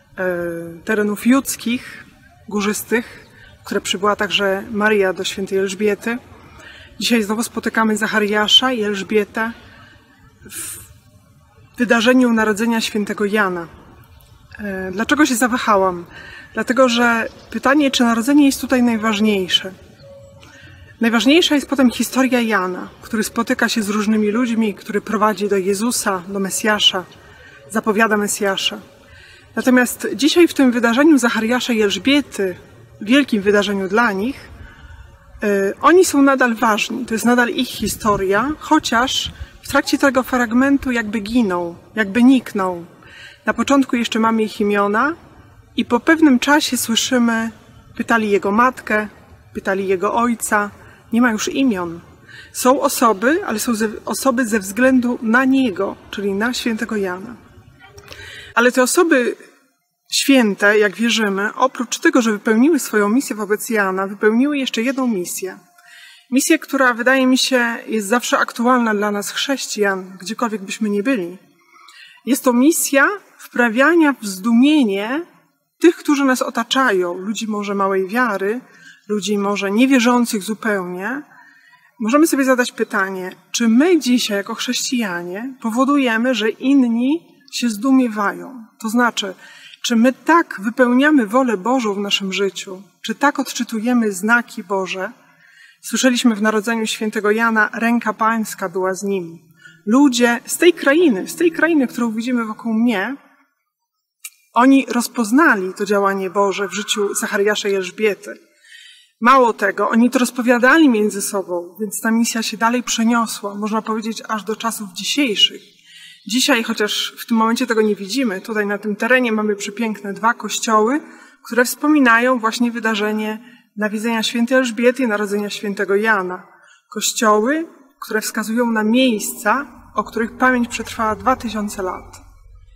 e, terenów judzkich, górzystych, które przybyła także Maria do świętej Elżbiety. Dzisiaj znowu spotykamy Zachariasza i Elżbietę w wydarzeniu narodzenia świętego Jana. E, dlaczego się zawahałam? Dlatego, że pytanie, czy narodzenie jest tutaj najważniejsze. Najważniejsza jest potem historia Jana, który spotyka się z różnymi ludźmi, który prowadzi do Jezusa, do Mesjasza, zapowiada Mesjasza. Natomiast dzisiaj w tym wydarzeniu Zachariasza i Elżbiety, wielkim wydarzeniu dla nich, yy, oni są nadal ważni. To jest nadal ich historia, chociaż w trakcie tego fragmentu jakby giną, jakby nikną. Na początku jeszcze mamy ich imiona i po pewnym czasie słyszymy, pytali jego matkę, pytali jego ojca, nie ma już imion. Są osoby, ale są ze, osoby ze względu na niego, czyli na świętego Jana. Ale te osoby święte, jak wierzymy, oprócz tego, że wypełniły swoją misję wobec Jana, wypełniły jeszcze jedną misję. Misję, która wydaje mi się jest zawsze aktualna dla nas chrześcijan, gdziekolwiek byśmy nie byli. Jest to misja wprawiania w zdumienie tych, którzy nas otaczają, ludzi może małej wiary, ludzi może niewierzących zupełnie, możemy sobie zadać pytanie, czy my dzisiaj jako chrześcijanie powodujemy, że inni się zdumiewają? To znaczy, czy my tak wypełniamy wolę Bożą w naszym życiu? Czy tak odczytujemy znaki Boże? Słyszeliśmy w narodzeniu świętego Jana, ręka pańska była z nim. Ludzie z tej krainy, z tej krainy, którą widzimy wokół mnie, oni rozpoznali to działanie Boże w życiu Zachariasza i Elżbiety. Mało tego, oni to rozpowiadali między sobą, więc ta misja się dalej przeniosła, można powiedzieć, aż do czasów dzisiejszych. Dzisiaj, chociaż w tym momencie tego nie widzimy, tutaj na tym terenie mamy przepiękne dwa kościoły, które wspominają właśnie wydarzenie nawiedzenia świętej Elżbiety i narodzenia świętego Jana. Kościoły, które wskazują na miejsca, o których pamięć przetrwała dwa tysiące lat.